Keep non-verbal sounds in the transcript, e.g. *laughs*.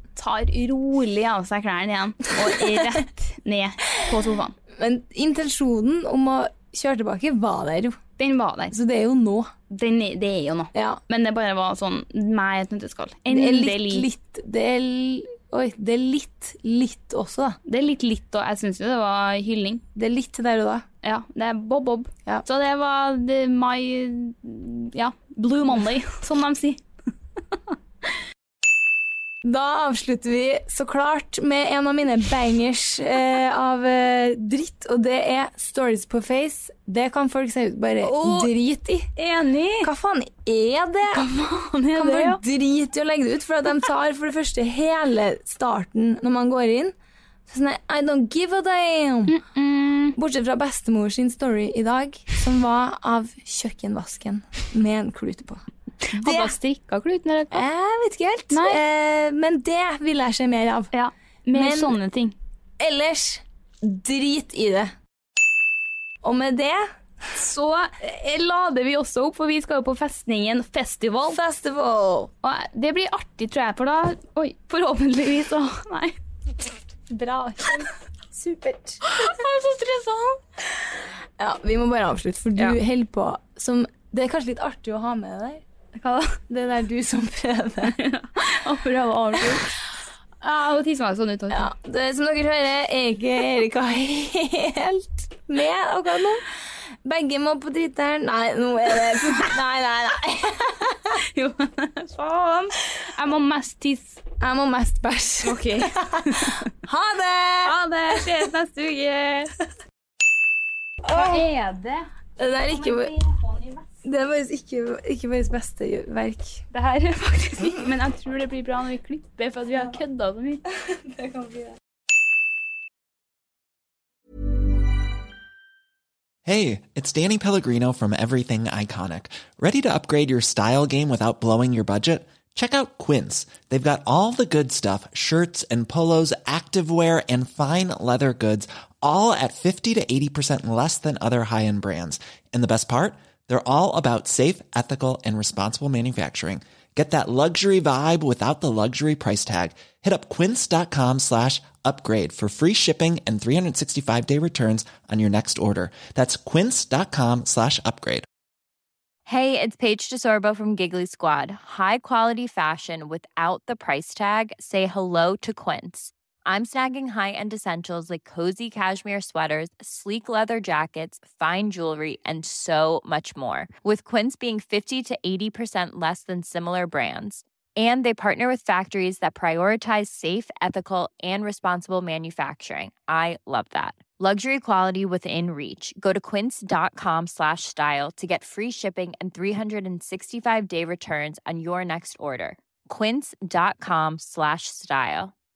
tar rolig av seg klærne igjen og rett ned på sofaen. Men intensjonen om å kjøre tilbake var der jo. Den var der. Så det er jo nå. Den, er- det er jo noe. Ja. Men det bare var sånn meg et nøtteskall. Det er Endelig. litt, litt det er, l- Oi, det er litt, litt også, da. Det er litt litt, og jeg syns jo det var hylling. Det er litt der og da. Ja, det er Bob Bob. Ja. Så det var det, my Ja, Blue Monday, som de sier. Da avslutter vi så klart med en av mine bangers eh, av eh, dritt, og det er stories på face. Det kan folk se ut bare Åh. drit i. Enig! Hva faen er det? Kan Kan bare drite i å legge det ut, for at de tar for det første hele starten når man går inn. Så sånn her, I don't give a damn. Mm. Bortsett fra bestemor sin story i dag, som var av kjøkkenvasken med en klute på. Hadde jeg strikka kluten eller hva? Jeg vet ikke helt, Nei. eh, men det vil jeg se mer av. Ja, mer Men- sånne ting. Ellers, drit i det. Og med det Så eh, lader vi også opp, for vi skal jo på Festningen festival. Festival! Og eh, det blir artig, tror jeg, for da Oi, forhåpentligvis Å, *laughs* nei. Bra. Supert. Jeg er så stressa. Ja, vi må bare avslutte, for du Ja. holder på som Det er kanskje litt artig å ha med det der. Hva da? Det er der du som prøver. *laughs* Å prøve å avslutte. Ja, hun tisser meg sånn ut. Ja, det er Som dere hører, er ikke Erika helt med akkurat nå. Begge må på dritteren. Nei, nå er det Nei, nei, nei. *laughs* Jo. Faen. Jeg må mest tisse. Jeg må mest bæsje. OK. *laughs* Ha det! Ha det. Ses neste uke. Hva er det? Det der er ikke Det er faktisk ikke, ikke vårt beste verk. Det her er faktisk ikke Men jeg tror det blir bra når vi klipper, for at vi har kødda så mye. Hey, it's Danny Pellegrino from Everything Iconic. Ready to upgrade your style game without blowing your budget? Check out Quince. They've got all the good stuff shirts and polos, activewear, and fine leather goods, all at 50 to 80% less than other high end brands. And the best part? They're all about safe, ethical, and responsible manufacturing. Get that luxury vibe without the luxury price tag. Hit up quince.com slash upgrade for free shipping and 365 day returns on your next order. That's quince.com slash upgrade. Hey, it's Paige DeSorbo from Giggly Squad. High quality fashion without the price tag. Say hello to Quince. I'm snagging high-end essentials like cozy cashmere sweaters, sleek leather jackets, fine jewelry, and so much more. With Quince being 50 to 80% less than similar brands. And they partner with factories that prioritize safe, ethical, and responsible manufacturing. I love that. Luxury quality within reach. Go to quince.com slash style to get free shipping and 365 day returns on your next order. Quince.com slash style.